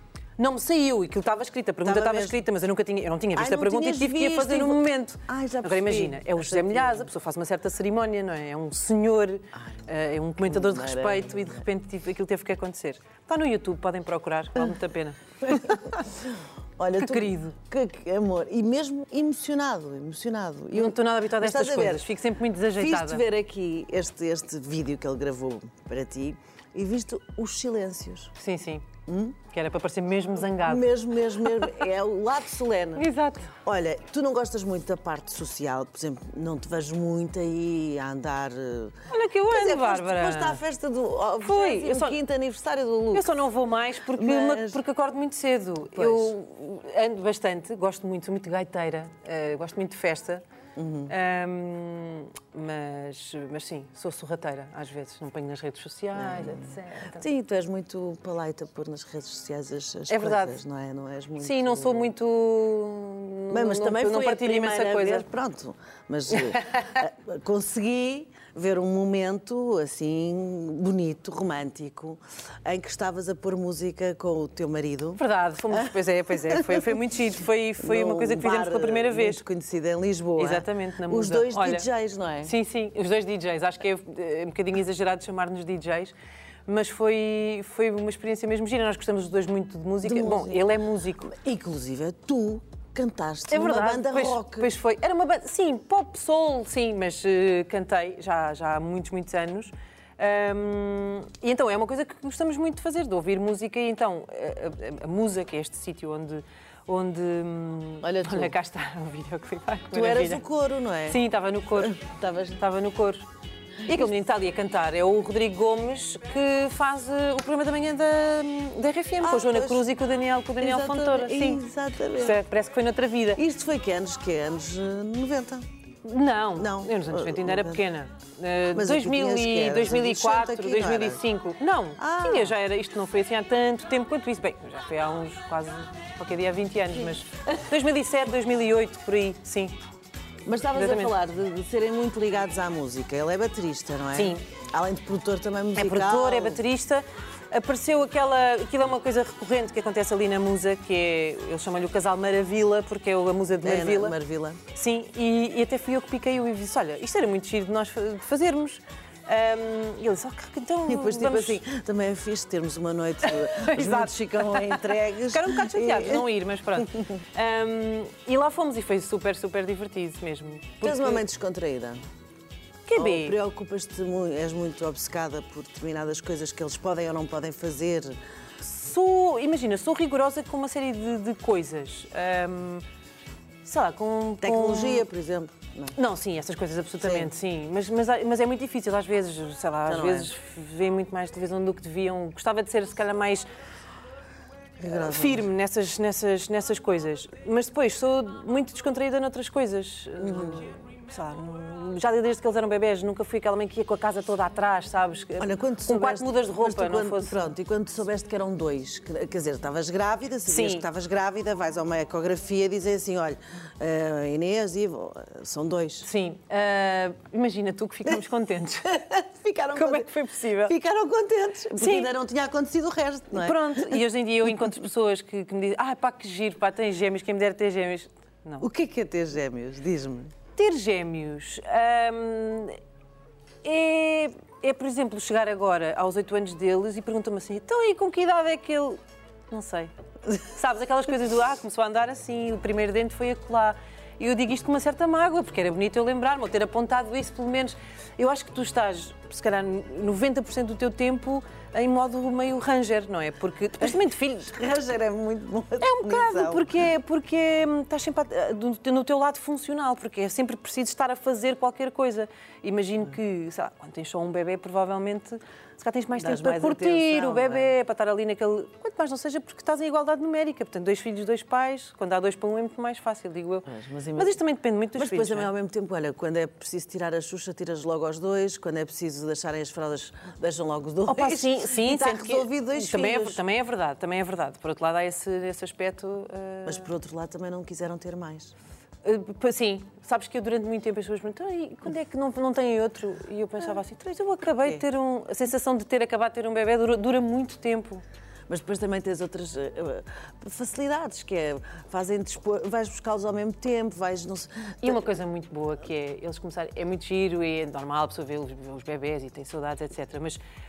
Não me saiu, aquilo estava escrito, a pergunta Estava estava mesmo. escrita, mas eu nunca tinha, eu não tinha Ai, visto a não pergunta e tinhas tive que ir visto fazer e no vo- momento. Ai, já Agora percebi. imagina, é o Já José Milhaz, a pessoa faz uma certa cerimónia, não é? É um senhor, eh, é um comentador de maravilha. respeito e de repente tive- aquilo teve que acontecer. Está no YouTube, podem procurar, vale muito a pena. Olha, Que querido. Que, que amor. E mesmo emocionado, emocionado. Eu não estou nada habituada a Mas estas estás a ver, coisas, fico sempre muito desajeitada. Viste ver aqui este, este vídeo que ele gravou para ti e viste os silêncios. Sim, sim. Hum? Que era para parecer mesmo zangado. Mesmo, mesmo, mesmo. é o lado solene. Exato. Olha, tu não gostas muito da parte social, por exemplo, não te vejo muito aí a andar. eh, Olha que eu Pois é, foste- ando, Bárbara. Foste à festa do Foi, eu só- 25 aniversário do Lucas. Eu só não vou mais porque, Mas- me- porque acordo muito cedo. Pois. Eu ando bastante, gosto muito, sou muito gaiteira, eh, gosto muito de festa. Uhum. Ahm, mas, mas sim, sou sorrateira às vezes, não ponho nas redes Hum. sociais, etc. Sim, tu és muito palaita pôr nas redes sociais as, as É verdade. coisas, não é? Não és muito... Sim, não sou muito. Bem, mas não, também não foi partilho a imensa primeira coisa. vez, pronto, mas eh, eh, consegui ver um momento assim bonito, romântico, em que estavas a pôr música com o teu marido. Verdade, fomos, pois é, pois é, foi, foi muito giro, foi, foi uma num coisa que fizemos bar eh, pela primeira vez. Muito conhecida em Lisboa. Exatamente, na Os Musa. dois Olha, DJs, não é? Sim, sim, os dois DJs. Acho que é eh, um bocadinho exagerado chamar-nos DJs, mas foi, foi uma experiência mesmo gira. Nós gostamos os dois muito de música. De Bom, música. ele é músico. Inclusive, tu cantaste É numa verdade. banda pois, rock. pois foi. Era uma banda, sim, pop, soul, sim, mas eh, cantei já, já há muitos, muitos anos. Ahm, e então é uma coisa que gostamos muito de fazer, de ouvir música. E então a, a, a Musa, que é este sítio onde. onde hum, Olha tu. olha, cá está o videoclipe. Ai, que tu eras maravilha. o coro, não é? Sim, estava no coro. Estavas- Estava no coro. E aquele menino que está ali a cantar é o Rodrigo Gomes, que faz eh, o programa da manhã da, da RFM, com Ah, a Joana pois. Cruz e com o Daniel, com o Daniel Exatamente, Fontoura. Sim. exatamente. Isto é, parece que foi noutra vida. Isto foi que anos? Que anos? Eh, 90. Não, Não. eu nos anos 90 ainda era Mas- pequena. Eh, Mas 2000 aqui tinhas que e era 2004, adolescente aqui, não era? 2005. Não, Ah. tinha já era. Isto não foi assim há tanto tempo quanto isso. Bem, já foi há uns quase qualquer dia há 20 anos, mas 2007, 2008, por aí, sim. Mas estavas a Exatamente. falar de, de serem muito ligados à música. Ele é baterista, não é? Sim. Além de produtor também É musical. produtor, é baterista. Apareceu aquela. Aquilo é uma coisa recorrente que acontece ali na Musa, que é. Ele chama-lhe o casal Maravilha, porque é a Musa de É, Marvila. Marvila. Marvila. Sim, e, e até fui eu que piquei o e disse: Olha, isto era muito giro de nós fa- de fazermos. Ahm, e ele disse: "Ok, então. E depois, tipo vamos... assim, também é fixe termos uma noite. Os Exato. miúdos ficam entregues. Ficaram um bocado chateados, E- não ir, mas pronto. Ahm, e lá fomos e foi super, super divertido mesmo. Tens Porque- uma mãe descontraída. Que Ou B? preocupas-te muito, és muito obcecada por determinadas coisas que eles podem ou não podem fazer. Sou, imagina, sou rigorosa com uma série de, de coisas. Ahm, sei lá, com. com- Tecnologia, por exemplo. Não. Não, sim, essas coisas absolutamente, sim. Mas, mas, mas é muito difícil, às vezes, sei lá, às não é. vezes vêem muito mais televisão do que deviam. Gostava de ser, se calhar, mais Rigorosa. firme nessas, nessas, nessas coisas. Mas depois sou muito descontraída noutras coisas. Uhum. Sei lá, não- já desde que eles eram bebés, nunca fui aquela mãe que ia com a casa toda atrás, sabes? Que- Olha, quando com quatro soubeste- mudas de mas tu roupa, não quando- fosse. Pronto, e quando soubeste que eram dois, que- quer dizer, estavas grávida, sabias Sim. que estavas grávida, vais a uma ecografia e dizem assim: olha, eh, Inês e Ivo, eh, são dois. Sim, ah, imagina tu que ficamos contentes. Ficaram Como conte- é que foi possível? Ficaram contentes, porque Sim. ainda não tinha acontecido o resto, não é? Pronto, e hoje em dia eu encontro pessoas que, que me dizem: ah, pá, que giro, pá, tem gêmeos, quem me dera ter gêmeos. Não. O que é que é ter gêmeos? Diz-me. Ter gêmeos hum, é, é, por exemplo, chegar agora aos 8 anos deles e pergunta-me assim: então e com que idade é que ele. Não sei. Sabes, aquelas coisas do ah, começou a andar assim, o primeiro dente foi a colar. E eu digo isto com uma certa mágoa, porque era bonito eu lembrar-me, ou ter apontado isso, pelo menos. Eu acho que tu estás, se calhar, 90% do teu tempo em modo meio ranger, não é? Porque depois também de filhos, Ranger é muito bom. é um bocado, porque, é- porque é, hum, estás sempre a- do- no teu lado funcional, porque é sempre preciso estar a fazer qualquer coisa. Imagino que, sei lá, quando tens só um bebê, provavelmente se calhar tens mais Dás tempo para mais curtir atenção, é? o bebê, para estar ali naquele. Quanto mais não seja, porque estás em igualdade numérica. Portanto, dois filhos, dois pais, quando há dois para um é muito mais fácil, digo eu. Pois, mas mas, imagina- isto também depende muito dos Mas depois filhos. também não ao é? mesmo tempo, olha, quando é preciso tirar a Xuxa, tiras logo aos dois, quando é preciso deixarem as fraldas, deixam logo os dois. Opa, sim, sim, e está sendo que- resolvido dois também é, filhos. também é verdade, também é verdade. Por outro lado, há esse, esse aspecto. ah, Mas por outro lado também não quiseram ter mais. Uh, pa- Sim, sabes que eu durante muito tempo as pessoas me perguntam "Então, e quando é que não, não têm outro? E eu pensava assim, "Então, mas eu acabei de ter um. A sensação de ter acabado de ter um bebê dura, dura muito tempo. Mas depois também tens outras eh, eh, facilidades, que é fazem dispor, vais buscá-los ao mesmo tempo, vais não sei- E uma coisa muito boa que é eles começarem. É muito giro e é normal a pessoa ver os, ver os bebés e tem saudades, etc. Mas